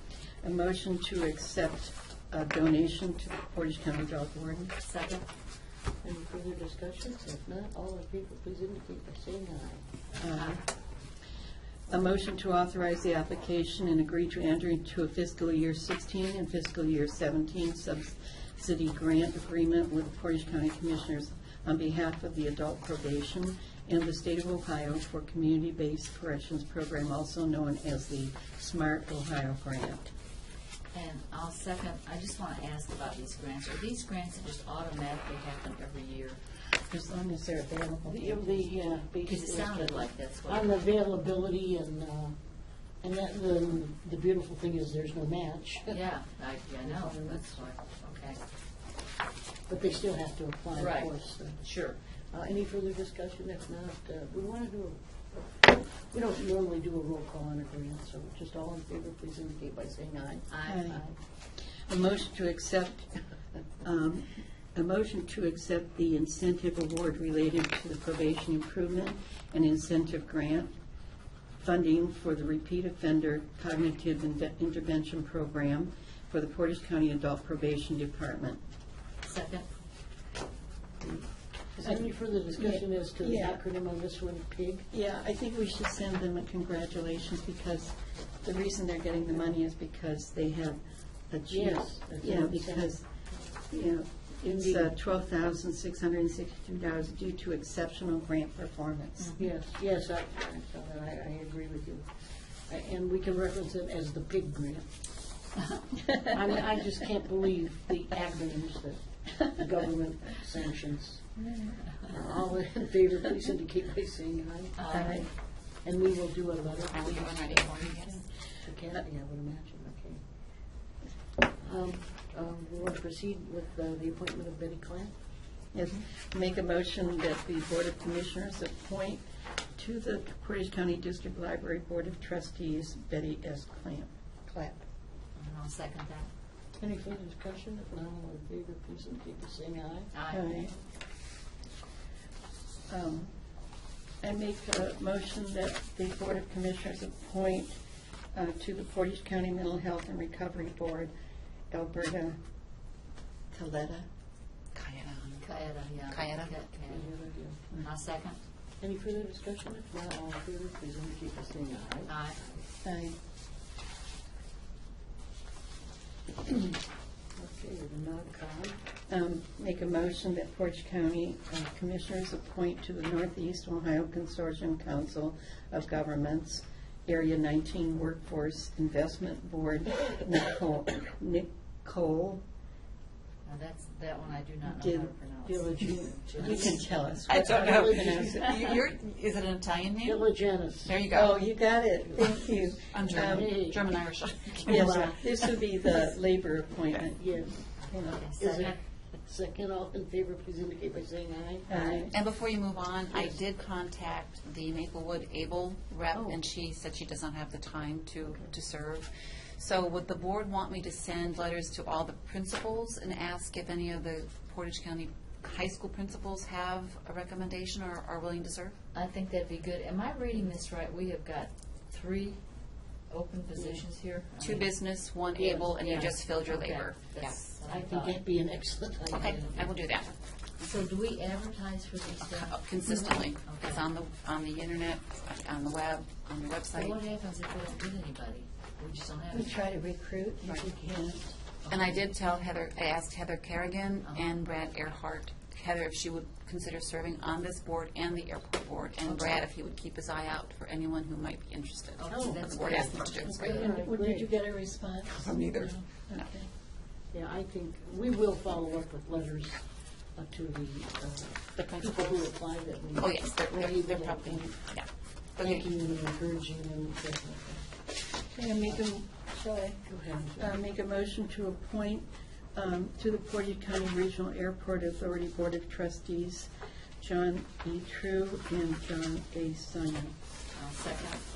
A motion to accept a donation to the Portage County Dog Warden. Second. Any further discussions? If not, all in favor, please indicate by saying aye. Aye. A motion to authorize the application and agree to enter into a fiscal year 16 and fiscal year 17 subsidy grant agreement with the Portage County Commissioners on behalf of the adult probation and the state of Ohio for community-based corrections program, also known as the Smart Ohio Grant. And I'll second, I just want to ask about these grants. Are these grants that just automatically happen every year? As long as they're available. The, the, uh, Because it basis- sounded like that's what. On the availability and, uh, and that, the, the beautiful thing is there's no match, Yeah, I, yeah, no, that's what, okay. but they still have to apply, of Right. course. so. Sure. Uh, Any further discussion? If not, uh, we want to do, a- we don't normally do a roll call on agreements, so just all in favor, please indicate by saying aye. I, Aye. A motion to accept, um, a motion to accept the incentive award related to the probation improvement and incentive grant funding for the repeat offender cognitive Inve- intervention program for the Portage County Adult Probation Department. second, Is there any further discussion as to the Yeah. acronym on this one, PIG? Yeah, I think we should send them a congratulations because the reason they're getting the money is because they have achieved. Yes, that's Yeah, what I'm saying. because, you know, it's twelve thousand six hundred and sixty-two dollars due to exceptional grant performance. Yes, yes, I, I saw that. I, I agree with you. I- And we can reference it as the PIG grant. I mean, I just can't believe the acronyms that the government sanctions. Uh, All in favor, please indicate by saying aye. Aye. And we will do a letter. are we doing ready for you guys? To Kathy, I would imagine, okay. Um, um, We want to proceed with uh, the appointment of Betty Clamp. Yes, make a motion that the Board of Commissioners appoint to the Portage County District Library Board of Trustees Betty S. Clamp. Clamp. And I'll second that. Any further discussion? If not, all in favor, please indicate by saying aye. Aye. Um, I make a motion that the Board of Commissioners appoint uh, to the Portage County Mental Health and Recovery Board Alberta Taletta. Kaeda, yeah. Kaeda. Ka- Kaeda. Any other deal? I'll second. Any further discussion? If not, all in favor, please indicate by saying aye. Aye. Aye. Okay, the non-con, Um, Make a motion that Portage County uh, Commissioners appoint to the Northeast Ohio Consortium Council of Governments, Area 19 Workforce Investment Board, Nicole- Nicole, Now, that's, that one I do not know Did- how to pronounce. Diligent. you can tell us. I don't know. how to pronounce it. You- You're, is it an Italian name? Diligenis. There you Oh, go. you got it, thank you. I'm Um, German, hey. German Irish. Yes, this would be the labor appointment. Yes. Okay, Is Second. there second, all in favor, please indicate by saying aye. Aye. And before you move on, I did contact the Maplewood Able rep, and she said she does not have the time to, to serve. So would the board want me to send letters to all the principals and ask if any of the Portage County high school principals have a recommendation or are willing to serve? I think that'd be good. Am I reading this right? We have got three open positions here? I Two mean, business, one able, and you Um, yeah. just filled your Okay. labor. That's Yes. what I think thought. that'd be an excellent Okay, idea. I will do that. So do we advertise for these? uh, consistently. It's Okay. on the, on the internet, on the web, on the So what website. happens if we don't get anybody? We just don't have. We any- try to recruit, if we can. And I did tell Heather, I asked Heather Kerrigan Uh-huh. and Brad Earhart, Heather if she would consider serving on this board and the airport board, and Brad if he would keep his eye out for anyone who might be interested. Okay, Oh, that's The board good. asked him to do it. That's Great. good. Yeah, I agree. Did you get a response? Neither. Okay. Yeah, I think, we will follow up with letters uh, to the, uh, The people who principals. apply that we. Oh, yes, they're, we're they're able they're to probably, yeah. Okay. Thanking and encouraging them. to- Can I make a, shall I? Go ahead. uh, make a motion to appoint um, to the Portage County Regional Airport Authority Board of Trustees, John E. True and John A. Simon. I'll second.